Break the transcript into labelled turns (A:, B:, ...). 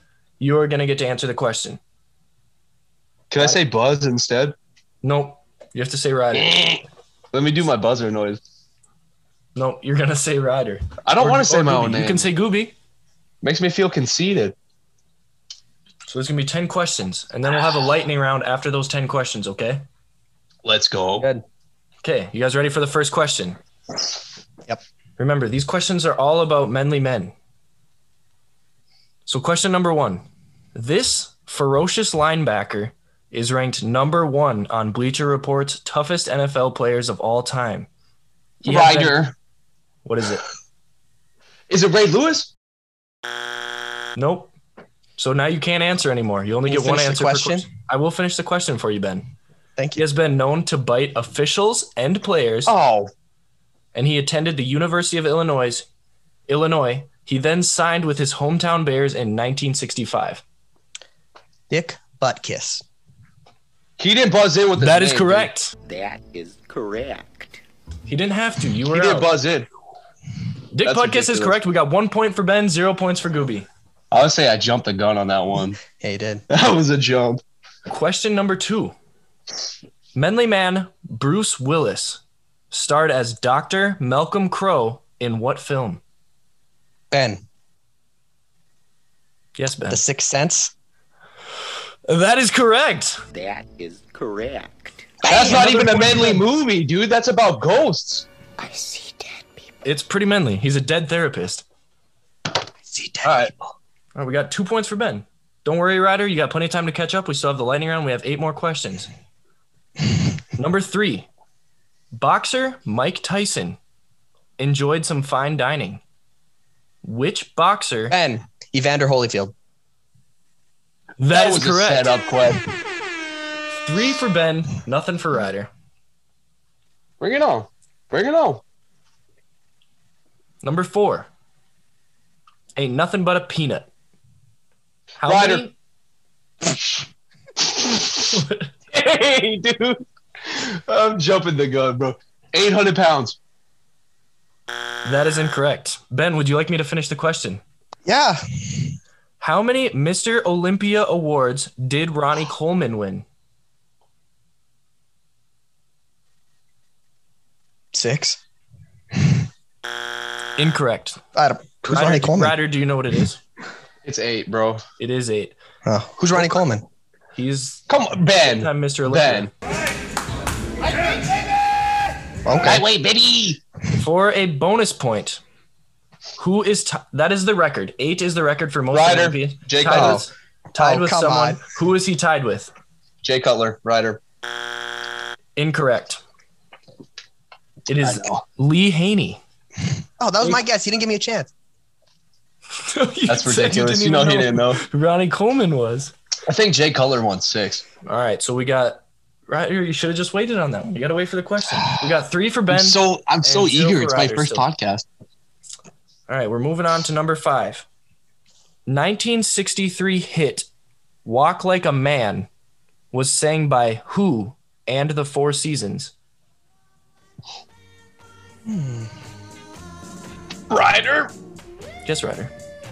A: you're gonna get to answer the question.
B: Can I say buzz instead?
A: Nope. You have to say Ryder.
B: Let me do my buzzer noise.
A: Nope, you're gonna say Ryder.
B: I don't want to say my
A: Gooby.
B: own name.
A: You can say Gooby.
B: Makes me feel conceited.
A: So there's gonna be ten questions, and then we'll have a lightning round after those ten questions, okay?
B: Let's go.
C: Good.
A: Okay, you guys ready for the first question?
C: Yep.
A: Remember, these questions are all about manly men. So, question number one This ferocious linebacker is ranked number one on Bleacher Report's toughest NFL players of all time. He has been-
B: Ryder.
A: What is it?
B: Is it Ray Lewis?
A: Nope. So now you can't answer anymore. You only
C: Can you
A: get one
C: finish
A: answer.
C: the
A: per
C: question?
A: question. I will finish the question for you, Ben.
C: Thank
A: He
C: you.
A: has been known to bite officials and players.
B: Oh,
A: and he attended the University of Illinois. Illinois. He then signed with his hometown Bears in 1965.
C: Dick butt kiss.
B: he didn't buzz in with his
A: That is
B: name, dude.
A: correct.
D: That is correct.
A: He didn't have to. You
B: He
A: were
B: didn't
A: out.
B: buzz in.
A: Dick
B: That's
A: Podcast is
B: ridiculous.
A: correct. We got one point for Ben, zero points for Gooby.
B: I would say I jumped the gun on that one.
C: Yeah, you did.
B: That was a jump.
A: Question number two. Menly man Bruce Willis starred as Dr. Malcolm Crowe in what film?
C: Ben,
A: Yes, Ben.
C: the sixth sense.
A: That is correct.
D: That is correct.
B: That's not
A: another
B: even a
A: point
B: manly movie, dude. That's about ghosts.
D: I see dead people.
A: It's pretty manly. He's a dead therapist.
C: See,
B: All right.
A: All right, we got two points for Ben. Don't worry, Ryder. You got plenty of time to catch up. We still have the lightning round. We have eight more questions. Number three, boxer Mike Tyson enjoyed some fine dining. Which boxer?
C: Ben, Evander Holyfield.
A: that is
B: was
A: correct.
B: a setup question.
A: Three for Ben, nothing for Ryder.
B: Bring it on. Bring it on.
A: Number four, ain't nothing but a peanut. How
B: Ryder.
A: many?
B: Hey, dude. I'm jumping the gun, bro. 800 pounds.
A: That is incorrect. Ben, would you like me to finish the question?
C: Yeah.
A: How many Mr. Olympia awards did Ronnie Coleman win?
C: Six.
A: Incorrect.
C: I don't, who's
A: Ryder,
C: Ronnie
A: do-
C: Coleman?
A: Ryder, do you know what it is?
B: It's eight, bro.
A: It is eight.
C: Oh, who's Ronnie Coleman?
A: He's
B: Come on, Ben.
A: time Mr. Olympia.
B: Ben.
C: Okay.
B: Wait, baby.
A: For a bonus point, Who is t- that? Is the record eight? Is the record for most
B: Ryder,
A: MVPs?
B: Jay
A: tied
B: Cutler.
A: with, tied
C: Oh,
A: with
C: come
A: someone.
C: on.
A: Who is he tied with?
B: Jay Cutler, Ryder.
A: Incorrect. It
B: I
A: is
B: know.
A: Lee Haney.
C: Oh, that was my guess. He didn't give me a chance.
B: That's ridiculous. You know, he didn't know.
A: who Ronnie Coleman was.
B: I think Jay Cutler won six.
A: All right, so we got right here. You should have just waited on that one. You got to wait for the question. We got three for Ben.
B: I'm so I'm so
A: and zero
B: eager.
A: for
B: It's my
A: Ryder
B: first
A: still.
B: podcast.
A: All right, we're moving on to number five. 1963 hit Walk Like a Man was sang by who and the Four Seasons?
B: Hmm. Ryder,
A: Guess Ryder.